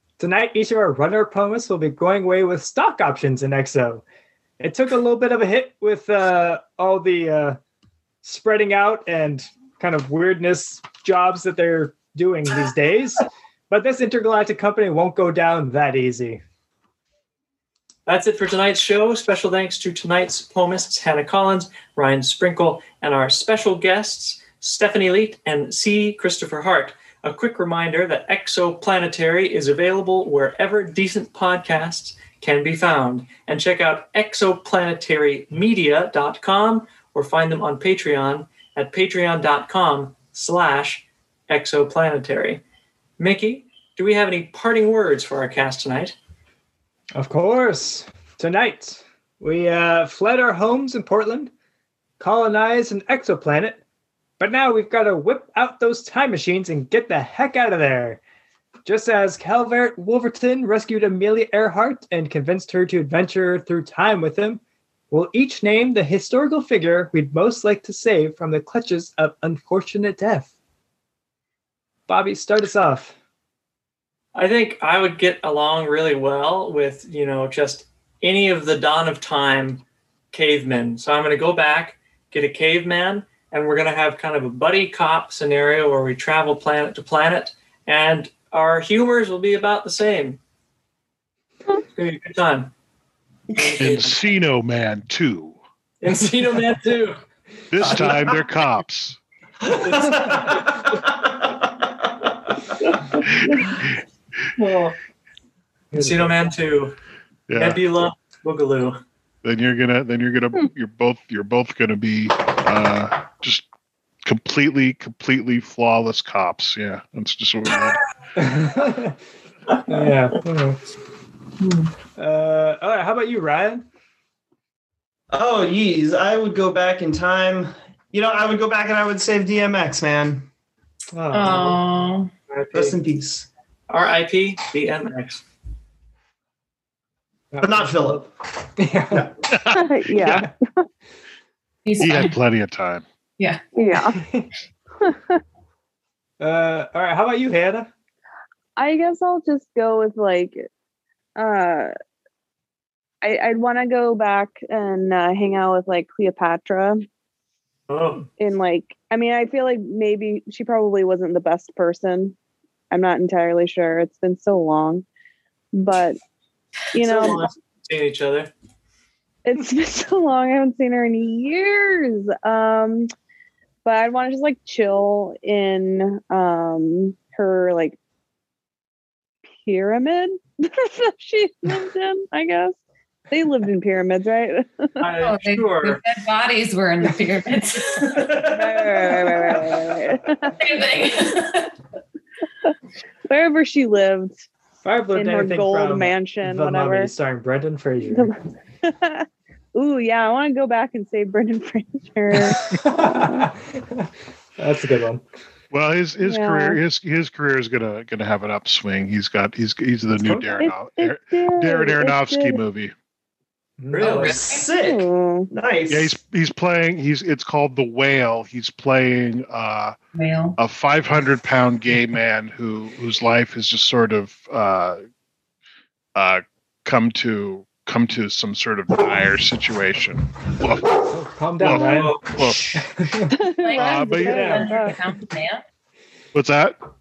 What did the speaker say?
Tonight, each of our runner poemists will be going away with stock options in EXO. It took a little bit of a hit with uh, all the uh, spreading out and kind of weirdness jobs that they're doing these days. But this intergalactic company won't go down that easy. That's it for tonight's show. Special thanks to tonight's poemists Hannah Collins, Ryan Sprinkle, and our special guests Stephanie Leet and C. Christopher Hart. A quick reminder that Exoplanetary is available wherever decent podcasts can be found. And check out exoplanetarymedia.com or find them on Patreon at patreon.com slash exoplanetary. Mickey, do we have any parting words for our cast tonight? Of course. Tonight, we uh, fled our homes in Portland, colonized an exoplanet, but now we've got to whip out those time machines and get the heck out of there. Just as Calvert Wolverton rescued Amelia Earhart and convinced her to adventure through time with him, we'll each name the historical figure we'd most like to save from the clutches of unfortunate death. Bobby, start us off. I think I would get along really well with, you know, just any of the dawn of time cavemen. So I'm going to go back, get a caveman, and we're going to have kind of a buddy cop scenario where we travel planet to planet, and our humors will be about the same. It's going to be a good time. Encino Man 2. Encino Man 2. This time they're cops. Encino Man 2. Yeah. Nebula Boogaloo. Then you're gonna then you're Hmm. gonna you're both you're both gonna be uh just completely, completely flawless cops. Yeah. That's just what we need. yeah. Uh, all right. How about you, Ryan? oh, yeez. I would go back in time. You know, I would go back and I would save DMX, man. Oh, Rest in peace. R.I.P. BMX. But not Philip. yeah. yeah. he's He had plenty of time. Yeah. Yeah. Uh, all right. How about you, Hannah? I guess I'll just go with like uh I, I'd want to go back and uh, hang out with like Cleopatra Oh, in like I mean I feel like maybe she probably wasn't the best person. I'm not entirely sure. It's been so long. But you so know, long since we've seen each other. it's been so long. I haven't seen her in years. Um, but I'd want to just like chill in um her like pyramid that she lived in. I guess they lived in pyramids, right? I'm Oh, they, sure. the dead bodies were in the pyramids. right, right, right, right, right, right. Same thing. Wherever she lived If I learned in her anything gold from mansion, the whatever. Mummy, starring Brendan Fraser. Ooh, yeah, I want to go back and say Brendan Fraser. That's a good one. Well, his his Yeah. career his his career is gonna gonna have an upswing. He's got he's he's the new Darren It- it did, Darren Aronofsky movie. Really? Oh, sick. Ooh. Nice. Yeah, he's he's playing. He's it's called The Whale. He's playing uh, Male. a 500 pound gay man who whose life has just sort of uh, uh, come to come to some sort of dire situation. Woof, Oh, calm down, Well, Ryan. woof. Like, Ryan's but yeah. good one. 500 pound man. What's that?